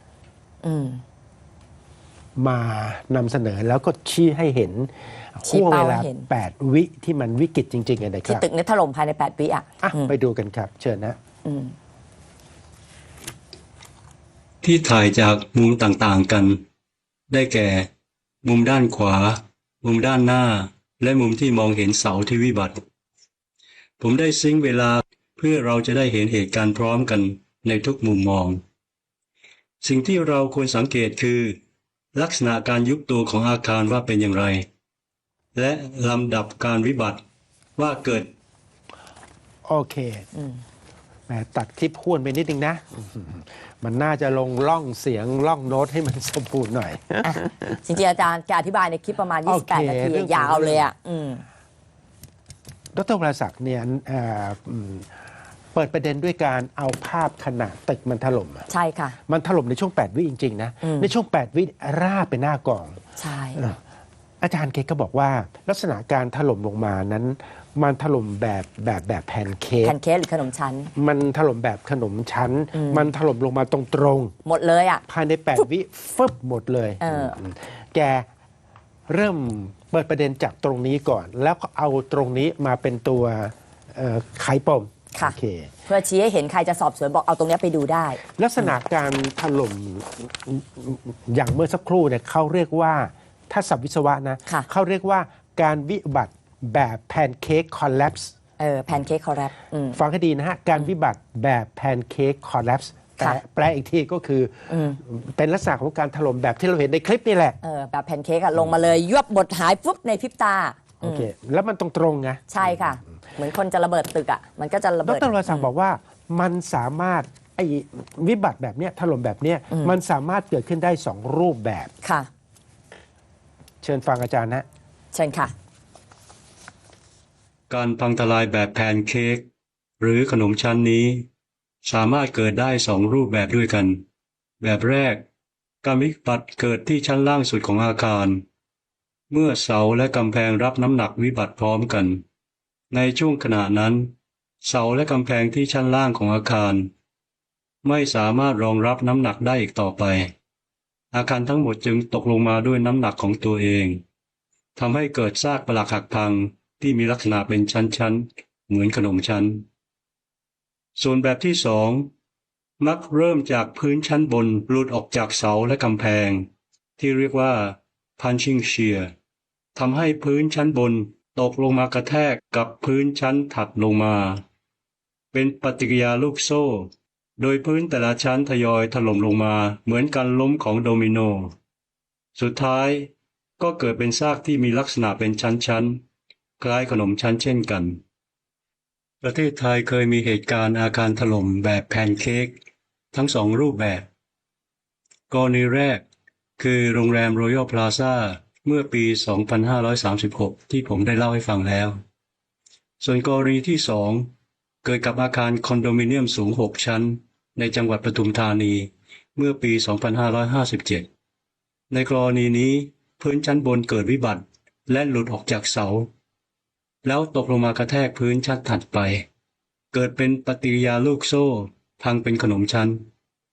อืม มานำเสนอแล้วก็ชี้ให้เห็นชี้ห่วงเป้าเวลาให้เห็น 8 วิที่มันวิกฤตจริงๆอะนะคที่รับตึกนี้ถล่มภายใน 8 วิอะอะอืมไปดูกันครับ เชิญนะ อืม ที่ถ่ายจากมุมต่างๆกัน ได้แก่ มุมด้านขวา มุมด้านหน้า และมุมที่มองเห็นเสาที่วิบัติ ผมได้ซิงค์เวลาเพื่อเราจะได้เห็นเหตุการณ์พร้อมกันในทุกมุมมอง สิ่งที่เราควรสังเกตคือ ลักษณะการยุบตัวของอาคารว่าเป็นอย่างไร และลำดับการวิบัติว่าเกิด โอเคอืมแหมตัดคลิปพ้วนไปนิดนึงนะ มันน่าจะลงล่องเสียงล่องโน้ตให้มันสมบูรณ์หน่อยอะจริงๆ อาจารย์แกอธิบายในคลิปประมาณโอเค28 นาทีเรื่องของยาวเลยอะอืมดรวรศักดิ์เนี่ย เอ่ออืมเปิดประเด็นด้วยการเอาภาพขณะตึกมันถล่มอะใช่ค่ะ มันถล่มในช่วง 8 วิจริง ๆ นะ อืม ในช่วง 8 วิราบเป็นหน้ากล่อง ใช่เอออาจารย์เกก็บอกว่า ลักษณะการถล่มลงมานั้น มันถล่มแบบแบบแบบแพนเค้กแพนเค้กหรือขนมชั้น มันถล่มแบบขนมชั้นอืมมันถล่มลงมาตรงๆ หมดเลยอะ ภายใน 8 วิฟึบหมดเลยเออมแกเริ่มเปิดประเด็นจากตรงนี้ก่อน แล้วก็เอาตรงนี้มาเป็นตัวเอ่อไขปม ค่ะ โอเค เพื่อชี้ให้เห็นใครจะสอบสวนบอกเอาตรงเนี้ยไปดูได้ ลักษณะการถล่มอย่างเมื่อสักครู่เนี่ยเขาเรียกว่าถ้าสับวิศวะนะค่ะ เขาเรียกว่าการวิบัติแบบแพนเค้กคอล l ล p ส์เออแพนเค้กคอร์แรปอืม ฟังให้ดีนะฮะ การวิบัติแบบแพนเค้กคอล l ล p ส์แปลค่ะ แปลอีกทีก็คืออมเป็นลักษณะของการถล่มแบบที่เราเห็นในคลิปนี่แหละ เออแบบแพนเค้กอะลงมาเลยยวบบดหายปุ๊บในพริบตา โอเค แล้วมันตรงตรงๆไงใช่ค่ะ เหมือนคนจะระเบิดตึกอะมันก็จะระดเบิด รวรศักดิ์บอกว่ามันสามารถไอ้วิบัติแบบเนี้ยถล่มแบบเนี้ยมันสามารถเกิดขึ้นได้สองรูปแบบ ค่ะ เชิญฟังอาจารย์นะ เชิญค่ะ การพังทลายแบบแพนเค้กหรือขนมชั้นนี้ สามารถเกิดได้สองรูปแบบด้วยกัน แบบแรก การวิบัติเกิดที่ชั้นล่างสุดของอาคาร เมื่อเสาและกำแพงรับน้ำหนักวิบัติพร้อมกัน ในช่วงขณะนั้น เสาและกำแพงที่ชั้นล่างของอาคาร ไม่สามารถรองรับน้ำหนักได้อีกต่อไป อาคารทั้งหมดจึงตกลงมาด้วยน้ำหนักของตัวเองทำให้เกิดซากปรักหักพังที่มีลักษณะเป็นชั้นๆ เหมือนขนมชั้น ส่วนแบบที่สองมักเริ่มจากพื้นชั้นบนหลุดออกจากเสาและกำแพง ที่เรียกว่า punching shear ทำให้พื้นชั้นบน ตกลงมากระแทกกับพื้นชั้นถัดลงมา เป็นปฏิกิริยาลูกโซ่ โดยพื้นแต่ละชั้นทยอยถล่มลงมาเหมือนการล้มของโดมิโน สุดท้ายก็เกิดเป็นซากที่มีลักษณะเป็นชั้นๆ คล้ายขนมชั้นเช่นกัน ประเทศไทยเคยมีเหตุการณ์อาคารถล่มแบบแพนเค้กทั้งสองรูปแบบ กรณีแรกคือโรงแรมรอยัลพลาซ่า เมื่อปี 2536 ที่ผมได้เล่าให้ฟังแล้ว ส่วนกรณีที่สองเกิดกับอาคารคอนโดมิเนียมสูง 6 ชั้น ในจังหวัดปทุมธานี เมื่อปี 2557 ในกรณีนี้พื้นชั้นบนเกิดวิบัติ และหลุดออกจากเสา แล้วตกลงมากระแทกพื้นชั้นถัดไป เกิดเป็นปฏิกิริยาลูกโซ่ พังเป็นขนมชั้น